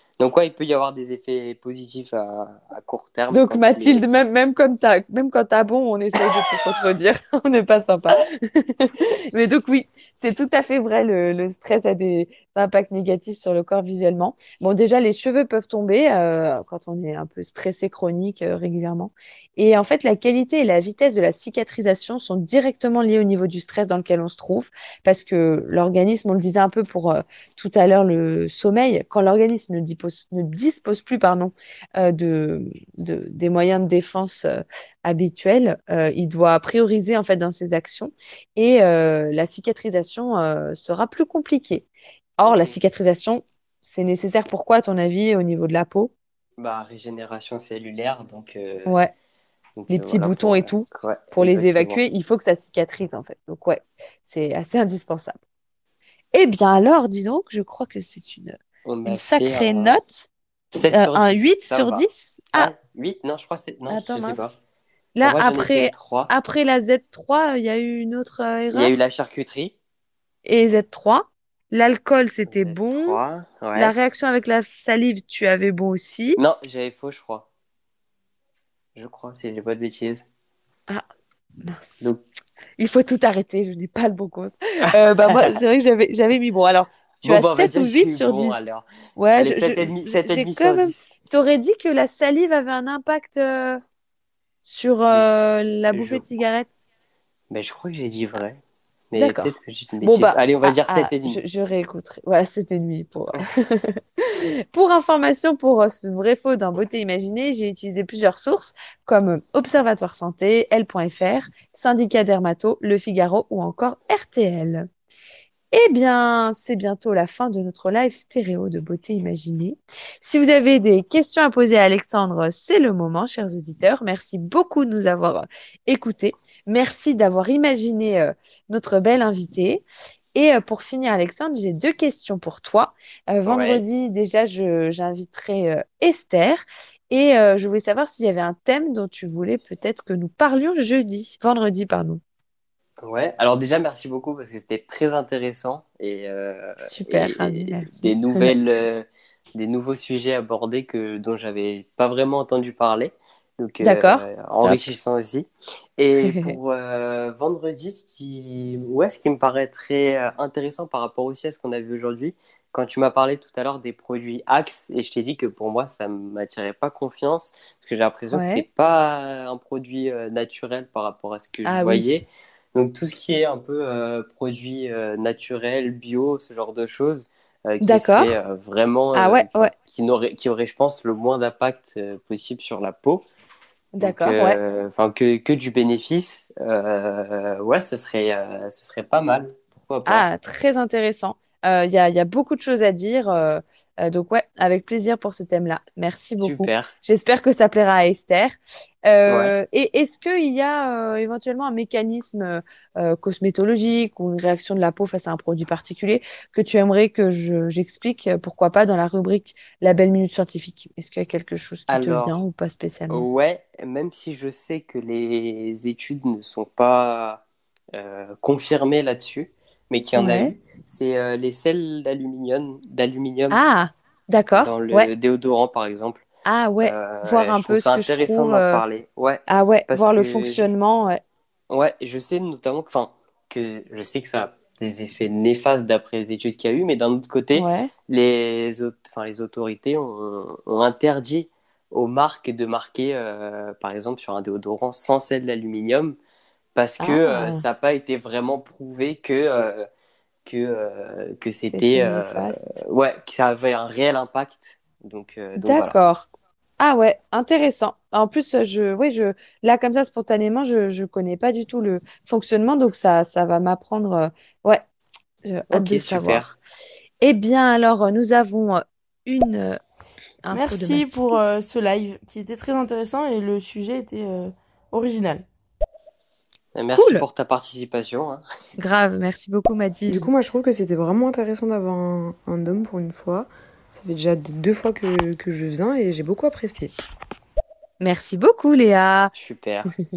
donc, ouais, il peut y avoir des effets positifs à, à court terme. Donc, Mathilde, même, même, comme as, même quand t'as bon, on essaye de te contredire. on n'est pas sympa. Mais donc, oui, c'est tout à fait vrai. Le, le, stress a des impacts négatifs sur le corps visuellement. Bon, déjà, les cheveux peuvent tomber euh, quand on est un peu stressé chronique euh, régulièrement. Et en fait, la qualité et la vitesse de la cicatrisation sont directement liées au niveau du stress dans lequel on se trouve. Parce que l'organisme, on le disait un peu pour euh, tout à l'heure, le sommeil, quand l'organisme ne dispose ne dispose plus pardon, euh, de, des moyens de défense euh, habituels, euh, il doit prioriser en fait dans ses actions et la cicatrisation sera plus compliquée. Or, la cicatrisation, c'est nécessaire pourquoi, à ton avis, au niveau de la peau? Bah, Régénération cellulaire, donc. Ouais. les petits boutons et tout, pour les évacuer, il faut que ça cicatrise en fait. Donc ouais, c'est assez indispensable. Eh bien alors, dis donc, je crois que c'est une une sacrée note. Euh, un 8 sur 10 Ah, 8 Non, je crois que c'est. Non, je sais pas. Là, après, après la Z3, il y a eu une autre erreur. Il y a eu la charcuterie. Et Z3. L'alcool, c'était bon. La réaction avec la salive, tu avais bon aussi. Non, j'avais faux, je crois. Je crois, si j'ai pas de bêtises. Ah, Il faut tout arrêter, je n'ai pas le bon compte. Euh, bah, moi, c'est vrai que j'avais, j'avais mis bon. Alors, tu as 7 bah, ou 8 sur 10. Ouais, je, 7,5 sur même... Tu aurais dit que la salive avait un impact euh, sur euh, la bouffée de cigarettes? Mais je crois que j'ai dit vrai. Mais peut-être que j'ai une bêtise. Bon, bah, Allez, on va ah, dire 7,5. Ah, je, je réécouterai. Ouais, 7,5 pour. pour information, pour euh, ce vrai faux d'un beauté imaginée, j'ai utilisé plusieurs sources comme Observatoire Santé, L.fr, Syndicat Dermato, Le Figaro ou encore RTL. Eh bien, c'est bientôt la fin de notre live stéréo de beauté imaginée. Si vous avez des questions à poser à Alexandre, c'est le moment, chers auditeurs. Merci beaucoup de nous avoir écoutés. Merci d'avoir imaginé euh, notre belle invitée. Et euh, pour finir, Alexandre, j'ai deux questions pour toi. Euh, vendredi, déjà, j'inviterai Esther. Et je voulais savoir s'il y avait un thème dont tu voulais peut-être que nous parlions jeudi, vendredi, pardon. Ouais, alors déjà merci beaucoup parce que c'était très intéressant et, euh, Super, des nouvelles, euh, des nouveaux sujets abordés que dont j'avais pas vraiment entendu parler. Donc, euh, enrichissant aussi. Et pour vendredi, ce qui, ouais, ce qui me paraît très intéressant par rapport aussi à ce qu'on a vu aujourd'hui, quand tu m'as parlé tout à l'heure des produits Axe, et je t'ai dit que pour moi, ça ne m'attirait pas confiance, parce que j'ai l'impression que ce n'était pas un produit naturel par rapport à ce que je ah voyais. Donc tout ce qui est un peu euh, produit euh, naturel, bio, ce genre de choses, euh, qui serait vraiment ah ouais, ouais. qui n'aurait qui aurait je pense le moins d'impact possible sur la peau. D'accord, ouais. Enfin que, que du bénéfice, ouais, ce serait ce serait pas mal. Pourquoi pas Ah, très intéressant. Il y a, y, a, beaucoup de choses à dire. donc ouais, avec plaisir pour ce thème-là. Merci beaucoup. J'espère que ça plaira à Esther. Euh, et est-ce qu'il y a euh, éventuellement un mécanisme euh, cosmétologique ou une réaction de la peau face à un produit particulier que tu aimerais que j'explique, pourquoi pas, dans la rubrique La belle minute scientifique? Est-ce qu'il y a quelque chose qui te vient ou pas spécialement? Ouais, même si je sais que les études ne sont pas confirmées là-dessus, mais qu'il y en a eu, c'est les sels d'aluminium, d'aluminium. Ah, d'accord. Dans le déodorant, par exemple. Ah ouais, euh, voir un peu ce que je trouve. d'en euh, parler. Ouais. Ah ouais, voir le fonctionnement. Ouais. ouais, je sais notamment que, enfin, que je sais que ça a des effets néfastes d'après les études qu'il y a eu, mais d'un autre côté, les, enfin, les autorités ont, ont, interdit aux marques de marquer, euh, par exemple, sur un déodorant sans sel d'aluminium, parce que ah. ça n'a pas été vraiment prouvé que que que c'était ouais que ça avait un réel impact donc, d'accord ah ouais, intéressant. En plus, je, oui, je, là comme ça spontanément, je, je connais pas du tout le fonctionnement, donc ça, ça va m'apprendre. Euh, ouais, j'ai hâte de savoir. Eh bien, alors, nous avons une Merci pour ce live qui était très intéressant et le sujet était original. Merci pour ta participation. Hein. Grave, merci beaucoup Mathilde. Du coup, moi je trouve que c'était vraiment intéressant d'avoir un, homme pour une fois. Ça fait déjà deux fois que, que je viens et j'ai beaucoup apprécié. Merci beaucoup Léa. Super.